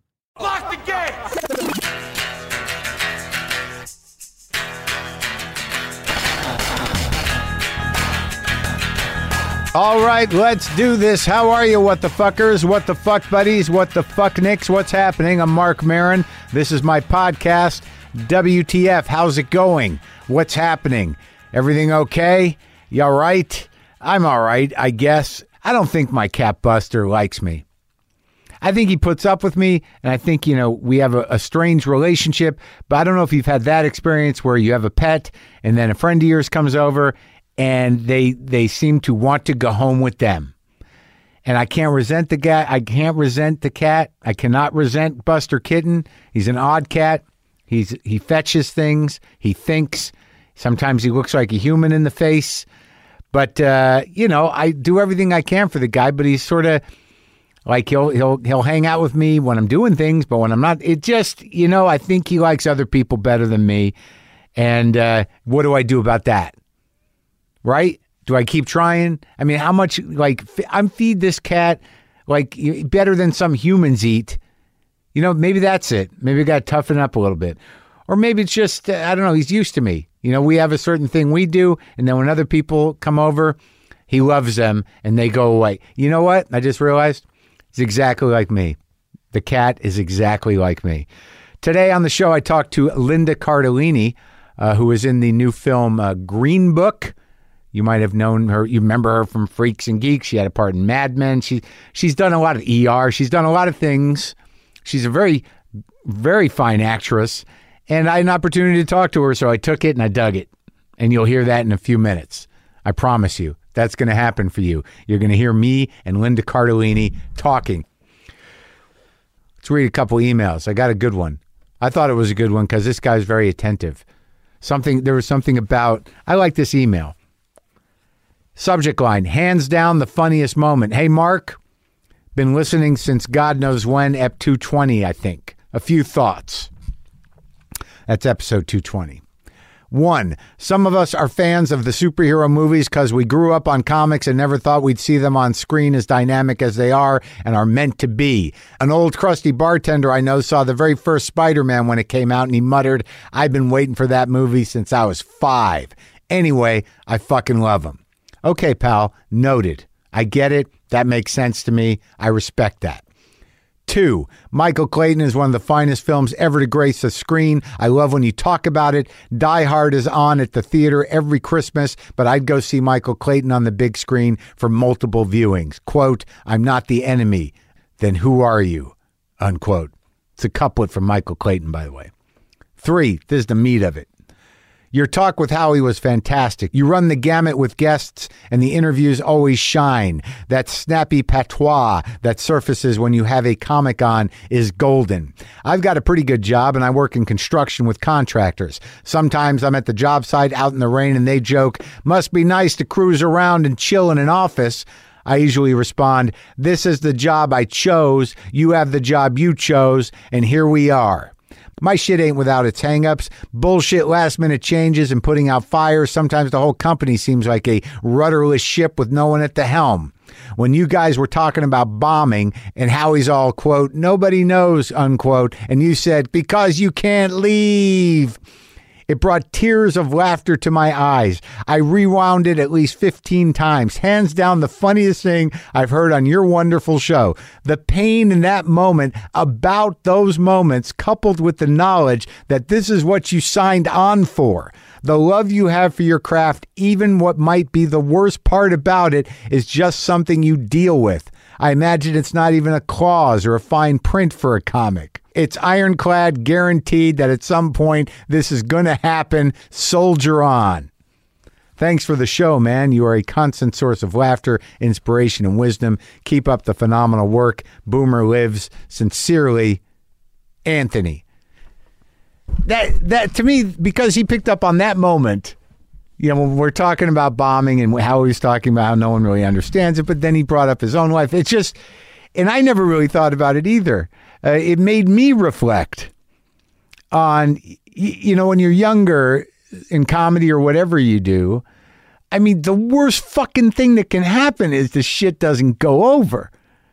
Lock the gate! All right, let's do this. How are you, what the fuckers? What the fuck buddies? What the fuck nicks? What's happening? I'm Mark Marin. This is my podcast, WTF. How's it going? What's happening? Everything okay? You all right? I'm all right, I guess. I don't think my cat Buster likes me. I think he puts up with me, and I think you know we have a, a strange relationship. But I don't know if you've had that experience where you have a pet, and then a friend of yours comes over, and they they seem to want to go home with them. And I can't resent the guy. I can't resent the cat. I cannot resent Buster Kitten. He's an odd cat. He's he fetches things. He thinks. Sometimes he looks like a human in the face. But uh, you know, I do everything I can for the guy. But he's sort of like he'll he'll he'll hang out with me when I'm doing things, but when I'm not, it just you know I think he likes other people better than me. And uh, what do I do about that? Right? Do I keep trying? I mean, how much like f- I'm feed this cat like y- better than some humans eat? You know, maybe that's it. Maybe I got to toughen up a little bit. Or maybe it's just, uh, I don't know, he's used to me. You know, we have a certain thing we do. And then when other people come over, he loves them and they go away. You know what? I just realized he's exactly like me. The cat is exactly like me. Today on the show, I talked to Linda Cardellini, uh, who is in the new film uh, Green Book. You might have known her. You remember her from Freaks and Geeks. She had a part in Mad Men. She she's done a lot of ER. She's done a lot of things. She's a very very fine actress, and I had an opportunity to talk to her, so I took it and I dug it. And you'll hear that in a few minutes. I promise you, that's going to happen for you. You're going to hear me and Linda Cardellini talking. Let's read a couple emails. I got a good one. I thought it was a good one because this guy's very attentive. Something there was something about. I like this email. Subject line: Hands down the funniest moment. Hey, Mark, been listening since God knows when, ep 220, I think. A few thoughts. That's episode 220. One, some of us are fans of the superhero movies because we grew up on comics and never thought we'd see them on screen as dynamic as they are and are meant to be. An old crusty bartender I know saw the very first Spider Man when it came out and he muttered, I've been waiting for that movie since I was five. Anyway, I fucking love him. Okay, pal, noted. I get it. That makes sense to me. I respect that. Two, Michael Clayton is one of the finest films ever to grace the screen. I love when you talk about it. Die Hard is on at the theater every Christmas, but I'd go see Michael Clayton on the big screen for multiple viewings. Quote, I'm not the enemy. Then who are you? Unquote. It's a couplet from Michael Clayton, by the way. Three, this is the meat of it. Your talk with Howie was fantastic. You run the gamut with guests, and the interviews always shine. That snappy patois that surfaces when you have a comic on is golden. I've got a pretty good job, and I work in construction with contractors. Sometimes I'm at the job site out in the rain, and they joke, Must be nice to cruise around and chill in an office. I usually respond, This is the job I chose. You have the job you chose, and here we are. My shit ain't without its hangups, bullshit last minute changes and putting out fires. Sometimes the whole company seems like a rudderless ship with no one at the helm. When you guys were talking about bombing and how he's all quote, nobody knows, unquote, and you said, because you can't leave. It brought tears of laughter to my eyes. I rewound it at least 15 times. Hands down, the funniest thing I've heard on your wonderful show. The pain in that moment, about those moments, coupled with the knowledge that this is what you signed on for. The love you have for your craft, even what might be the worst part about it, is just something you deal with. I imagine it's not even a clause or a fine print for a comic. It's ironclad, guaranteed that at some point this is going to happen. Soldier on. Thanks for the show, man. You are a constant source of laughter, inspiration, and wisdom. Keep up the phenomenal work. Boomer lives. Sincerely, Anthony. That that to me because he picked up on that moment. You know, when we're talking about bombing and how he's talking about how no one really understands it, but then he brought up his own life. It's just, and I never really thought about it either. Uh, it made me reflect on y- you know when you're younger in comedy or whatever you do i mean the worst fucking thing that can happen is the shit doesn't go over